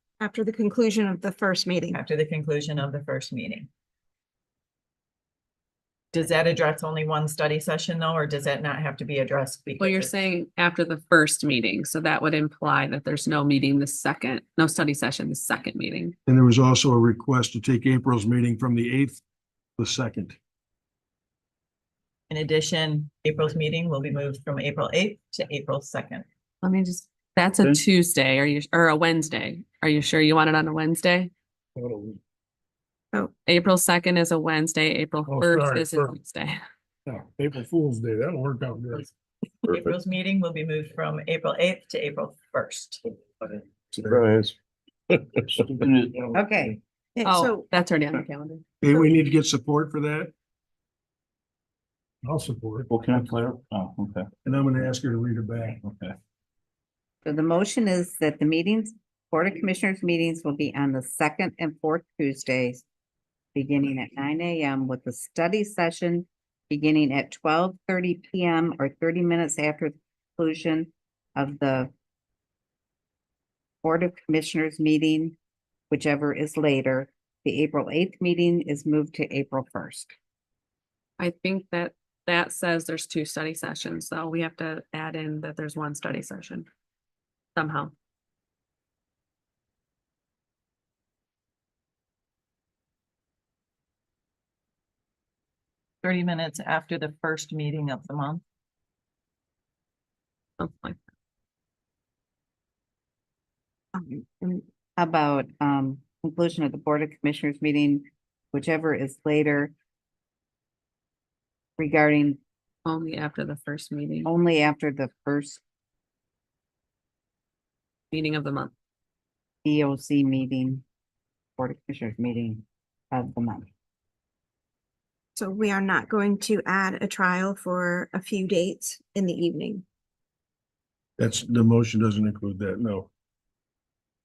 after the conclusion of the first meeting. After the conclusion of the first meeting. Does that address only one study session though, or does that not have to be addressed? Well, because you're it's- saying after the first meeting, so that would imply that there's no meeting the second, no study session, the second meeting. and there was also a request to take April's meeting from the eighth, to the second. In addition, April's meeting will be moved from April eighth to April second. Let me just, that's a Okay. Tuesday, are you, or a Wednesday? Are you sure you want it on a Wednesday? Oh, April second is a Wednesday, April Oh, first sorry, is a first. Wednesday. no, April Fool's Day, that'll work out good. Perfect. April's meeting will be moved from April eighth to April first. Surprise. okay, Okay, Oh, so that's already on the calendar. Hey, we need to get support for that, I'll support. Well, can I clarify? Oh, okay, and I'm gonna ask her to read it back. okay. so the motion is that the meetings, Board of Commissioners meetings will be on the second and fourth Tuesdays. Beginning at nine AM with the study session beginning at twelve thirty PM or thirty minutes after the conclusion of the. Board of Commissioners meeting, whichever is later. The April eighth meeting is moved to April first. I think that that says there's two study sessions, so we have to add in that there's one study session. Somehow. thirty minutes after the first meeting of the month. something like um, and How About um conclusion of the Board of Commissioners meeting, whichever is later. Regarding Only after the first meeting, only after the first meeting of the month. EOC meeting. Board of Commissioners meeting of the month. so we are not going to add a trial for a few dates in the evening. That's, the motion doesn't include that, no.